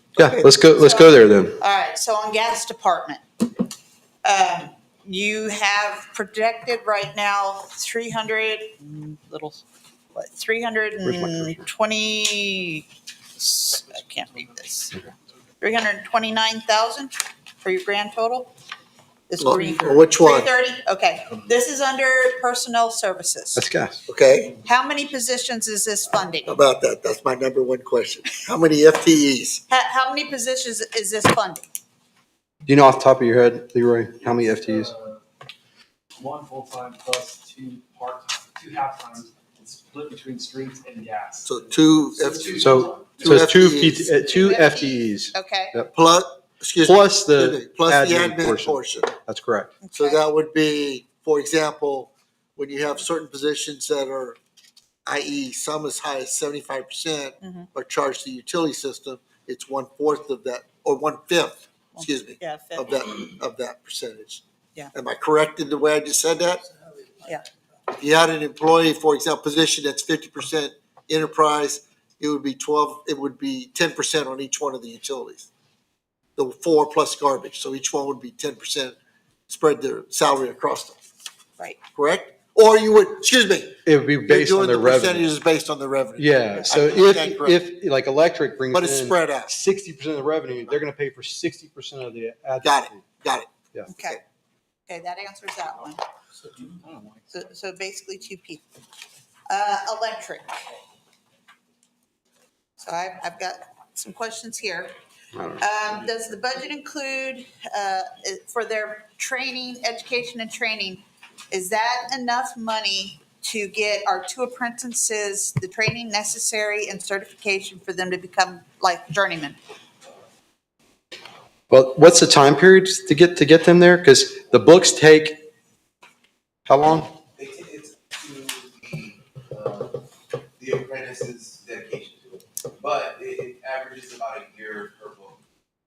Yeah, let's go, let's go there then. All right, so on gas department, um, you have projected right now three hundred little, what, three hundred and twenty, I can't read this. Three hundred and twenty-nine thousand for your grand total? This Well, green. which one? Three thirty, okay. This is under personnel services. That's gas. Okay, How many positions is this funding? How about that, that's my number one question. How many FTEs? How, how many positions is this funding? Do you know off the top of your head, Leroy, how many FTEs? Uh, One full-time plus two part-time, two half-times, it's split between streets and gas. So two So FTEs two- So, so it's two, Two PT uh, two FTEs. Okay, plus, excuse me. Plus the excuse me, Plus the admin admin portion. portion. That's correct. So Okay. that would be, for example, when you have certain positions that are, i.e. some as high as seventy-five percent Mhm. are charged to the utility system, it's one-fourth of that, or one-fifth, excuse me, yeah, of that, of that percentage. Yeah. Am I correct in the way I just said that? Yeah. If you had an employee, for example, position that's fifty percent enterprise, it would be twelve, it would be ten percent on each one of the utilities. The four plus garbage, so each one would be ten percent, spread their salary across them, right. correct? Or you would, excuse me, It would be you're based on doing their the revenue. percentages based on the revenue. Yeah, so I if, think that's if, like electric brings But it's in spread out, sixty percent of the revenue, they're gonna pay for sixty percent of the admin. Got fee. got it, Okay, okay, that answers that one. So two- I don't know, like, So, so basically two people. Uh, electric. So I've, I've got some questions here. I don't know. Um, does the budget include, uh, i- for their training, education and training? Is that enough money to get our two apprentices the training necessary and certification for them to become like journeymen? Well, what's the time period to get, to get them there? Because the books take, how long? They take it to the, uh, the apprentice's dedication to it, but it, it averages about a year per book.